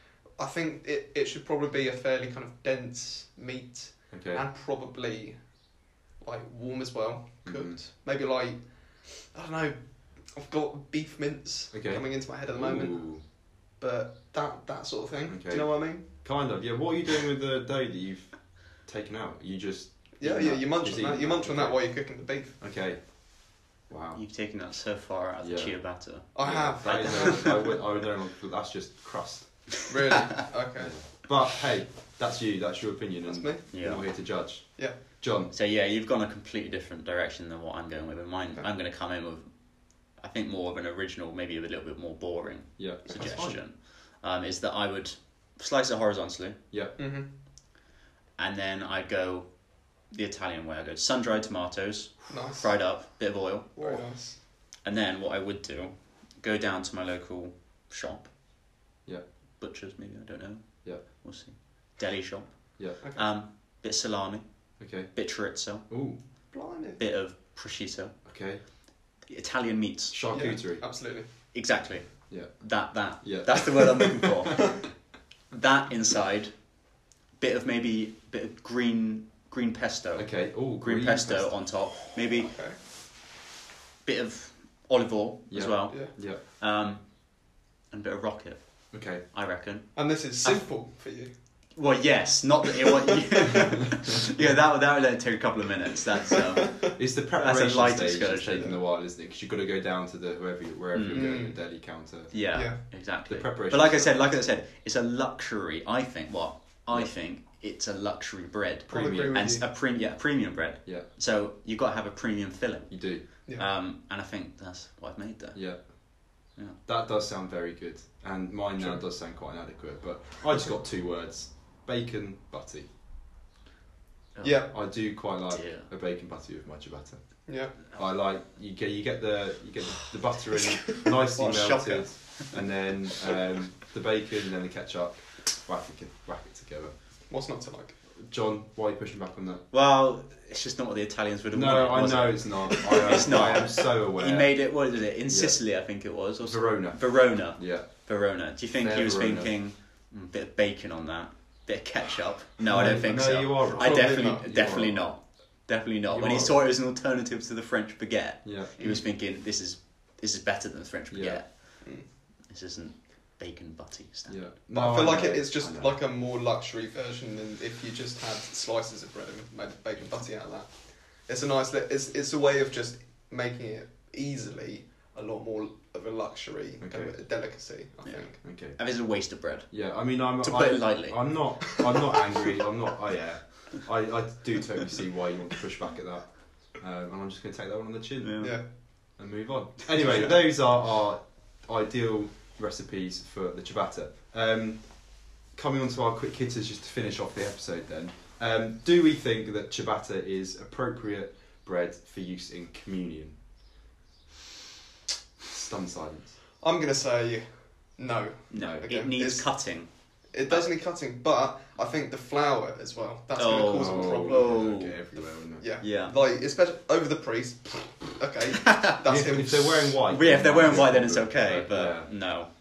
I think it, it should probably be a fairly kind of dense meat Okay. and probably like warm as well, cooked. Mhm. Maybe like I don't know. I've got beef mince Okay. coming into my head at the moment, Ooh. but that that sort of thing. Do Okay. you know what I mean? Kind of. Yeah. What are you doing with the dough that you've taken out? You just. Yeah, eating yeah. that? You munch Just on that. eating You munch on that Okay. while you're cooking the beef. Okay. Wow. You've taken that so far out of the Yeah. ciabatta. I Yeah, have. That is a, I would, I would no longer, that's just crust. really? Okay. Yeah. But hey, that's you. That's your opinion. That's and me. We're not Yeah. here to judge. Yeah. John. So yeah, you've gone a completely different direction than what I'm going with. And mine, Okay. I'm going to come in with, I think more of an original, maybe a little bit more boring Yeah. suggestion. Um, is that I would slice it horizontally, hmm and then I'd go the Italian way. I go sun dried tomatoes, Nice. fried up, bit of oil, Very nice. and then what I would do, go down to my local shop. Yeah. Butchers, maybe I don't know. Yeah. We'll see. Deli shop. Yeah. Okay. Um, bit salami, Okay. bit chorizo, Ooh. Blimey. bit of prosciutto, Okay. Italian meats. Charcuterie. Yeah, absolutely. Exactly. Yeah. That that. Yeah. That's the word I'm looking for. that inside, bit of maybe bit of green green pesto. Okay. Ooh. Green, pesto, on top. Maybe Okay. bit of olive oil Yeah. as well. Yeah. Yeah. Um, and a bit of rocket, Okay. I reckon. And this is simple for you. Well, yes, not that it was. yeah, that would- that would only take a couple of minutes. That's um, It's the preparation light stage that's excursion. taking a while, isn't it? Because you've got to go down to the whoever you, wherever Mm. you're going, the deli counter. yeah, Yeah. exactly. The preparation But like I stage. said, like I said, it's a luxury. I think. Well, I Yeah. think it's a luxury bread. I'll agree Premium. with and you. a premium, yeah, premium bread. Yeah. So you've got to have a premium filling. You do. Yeah. Um, and I think that's what I've made there. Yeah. Yeah. That does sound very good, and mine now Sure. does sound quite inadequate. But I just got two words: bacon butty. Oh, Yeah. I do quite like Dear. a bacon butty with my ciabatta. Yeah. I like you get you get the you get the, the butter in nicely What a melted, and then um, the bacon, and then the ketchup. Whack it, whack it together. What's not to like? John, why are you pushing back on that? Well, it's just not what the Italians would have No, wanted. I was know it? it's not. I, It's am- not. I am so aware. He made it. What was it? In Yeah. Sicily, I think it was. Or s- Verona. Verona. Yeah. Verona. Do you think Fair he was Verona. thinking mm, bit of bacon on that, bit of ketchup? No, I don't think no, so. you are I right. Probably definitely, not. You definitely are. not. Definitely not. You when he are. saw it as an alternative to the French baguette, Yeah. he was thinking, "This is this is better than the French baguette. Yeah. Mm. This isn't bacon butty stuff." Yeah. But I feel like know, it is I just know. like a more luxury version than if you just had slices of bread and made bacon butty out of that. It's a nice. li- It's it's a way of just making it easily a lot more of a luxury, Okay. and a delicacy. I Yeah. think. Okay. I mean, it's a waste of bread. Yeah, I mean, I'm. To I, put it lightly. I'm not. I'm not angry. I'm not. Oh yeah, I, I do totally see why you want to push back at that, um, and I'm just going to take that one on the chin Yeah. Yeah. and move on. Anyway, those are our ideal recipes for the ciabatta. Um, coming on to our quick hitters, just to finish off the episode. Then, um, do we think that ciabatta is appropriate bread for use in communion? Stunned silence. I'm gonna say no. No, Okay. it needs It's- cutting. It Uh, does need cutting, but I think the flour as well. That's Oh. going to cause a problem. Oh, it'd get everywhere, wouldn't it? Yeah. Yeah. Like especially over the priest. Okay, that's if, him. if they're wearing white. yeah, if they're wearing it's white, then it's different, okay. But no,